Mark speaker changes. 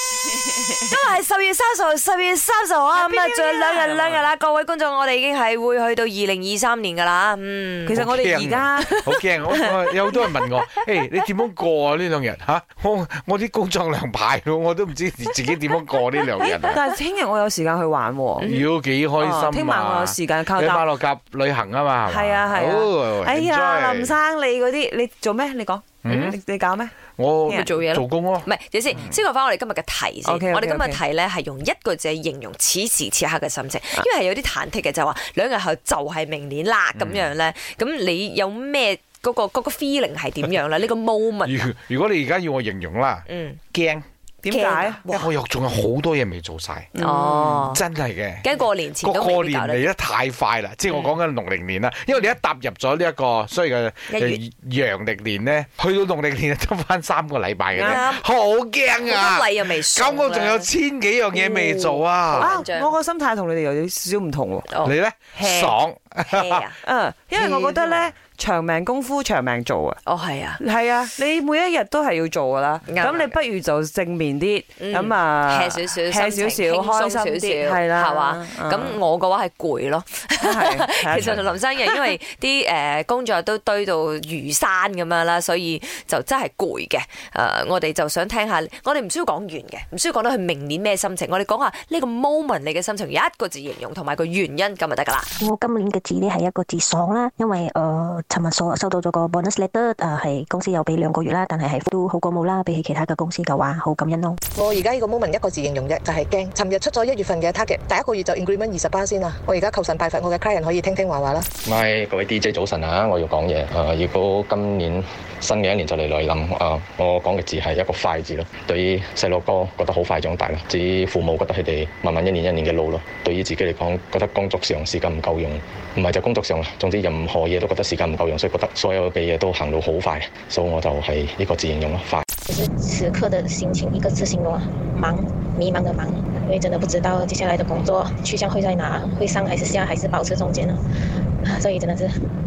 Speaker 1: 今日系十月三十號，十月三十號啊，咁啊，仲有兩日兩日啦，各位觀眾，我哋已經係會去到二零二三年噶啦，嗯，
Speaker 2: 其實我哋而家
Speaker 3: 好驚，我我有好多人問我， 诶、你點樣過啊？呢兩日吓， 我我啲工作量排到，我都唔知自己點樣過呢兩日啊。
Speaker 2: 但係聽日我有時間去玩喎。
Speaker 3: 妖幾
Speaker 2: 哦
Speaker 3: 開
Speaker 2: 聽
Speaker 3: 心
Speaker 2: 晚我
Speaker 3: 啊
Speaker 2: 有！時間靠
Speaker 3: 你馬
Speaker 2: 搭。
Speaker 3: 六甲旅行啊嘛，
Speaker 2: 係啊係啊
Speaker 3: 係
Speaker 2: 哎呀，林，
Speaker 3: enjoy
Speaker 2: 生你嗰啲你做咩？你講，
Speaker 3: 嗯
Speaker 2: 你你搞咩？
Speaker 3: 我
Speaker 1: 咪做嘢咯
Speaker 3: 做工咯
Speaker 1: 唔。係，等
Speaker 3: 嗯
Speaker 1: 先，先講翻我哋今日嘅題先。
Speaker 2: OK，OK，
Speaker 1: 我哋今日嘅
Speaker 2: OK
Speaker 1: 題咧係用一個字形容此時此刻嘅心情，
Speaker 3: 啊
Speaker 1: 因為係有啲忐忑嘅，就話兩日後就係明年啦
Speaker 3: 嗯
Speaker 1: 咁樣咧。咁你有咩嗰個嗰個 feeling 係點樣 咧？呢個 moment，
Speaker 3: 如如果你而家要我形容啦，
Speaker 1: 嗯，
Speaker 3: 驚，
Speaker 2: 點
Speaker 1: 驚
Speaker 2: 解
Speaker 1: 啊？
Speaker 3: 因為我又仲有好多嘢未做晒，
Speaker 1: 哦，
Speaker 3: 真嗯係嘅。
Speaker 1: 驚過年前
Speaker 3: 個
Speaker 1: 都
Speaker 3: 過
Speaker 1: 未必
Speaker 3: 年啊
Speaker 1: 搞得掂嗯
Speaker 3: 嚟得太快啦，即係我講緊農曆年啦，因為你一踏入咗呢一個所謂嘅呃
Speaker 1: 一
Speaker 3: 陽曆年咧，去到農曆年就得翻三個禮拜嘅啫
Speaker 1: 啱，
Speaker 3: 好驚
Speaker 1: 好
Speaker 3: 啊
Speaker 1: 多！禮又未送
Speaker 3: 咁我仲有
Speaker 1: 咧
Speaker 3: 千幾樣嘢未做啊！
Speaker 2: 啊
Speaker 1: 緊張，
Speaker 2: 我個心態同你哋有少少唔同喎。
Speaker 1: 哦
Speaker 3: 你咧
Speaker 1: hea
Speaker 3: 爽，
Speaker 1: hea 啊，
Speaker 2: 嗯，因為我覺得咧，長命功夫長命做啊。
Speaker 1: 哦係啊，
Speaker 2: 係啊，你每一日都係要做噶啦。
Speaker 1: 啱
Speaker 2: 咁你不如就正面啲，
Speaker 1: 嗯
Speaker 2: 咁啊
Speaker 1: hea 少少心情
Speaker 2: hea 少
Speaker 1: 輕鬆
Speaker 2: 少，開心
Speaker 1: 少
Speaker 2: 啲，
Speaker 1: 少
Speaker 2: 係啦，
Speaker 1: 係嘛
Speaker 2: 嗯？
Speaker 1: 咁我嘅話係攰 咯。
Speaker 2: 係
Speaker 1: 其實林生 嘅，因為啲誒工作都堆到如山咁樣啦，所以就真係攰嘅。誒、呃我哋就想聽下，我哋唔需要講完嘅，唔需要講到佢明年咩心情，我哋講下呢個 moment 你嘅心情，有一個字形容同埋個原因咁就得㗎啦。
Speaker 4: 我呃今年嘅字呢係一個字爽啦，因為誒尋日所收到咗個 bonus letter，誒、係啊公司有俾兩個月啦，但係係都好過冇啦，比起其他嘅公司嘅話，好感恩咯。
Speaker 5: 我而家呢個 moment 一個字形容啫，就係驚。尋日出咗一月份嘅 target，第一個月就 increment 二十巴先啦。我而家求神拜佛，我嘅 client 可以聽聽話話啦。
Speaker 6: 咪各位 DJ 早晨啊！我要講嘢。誒、如果今年新嘅一年就嚟來臨，誒、我講嘅字係一個快字咯。對於細路哥覺得好快長大啦，至於父母覺得佢哋慢慢一年一年嘅老咯。對於自己嚟講，覺得工作上時間唔夠用，唔係就工作上啦，總之任何嘢都覺得時間唔夠用，所以覺得所有嘅嘢都行路好快，所以我就係呢個字形容咯，快。
Speaker 7: 就是此刻的心情，一个字形容啊，忙，迷茫的忙，因为真的不知道接下来的工作去向会在哪，会上还是下，还是保持中间呢？啊所以真的是，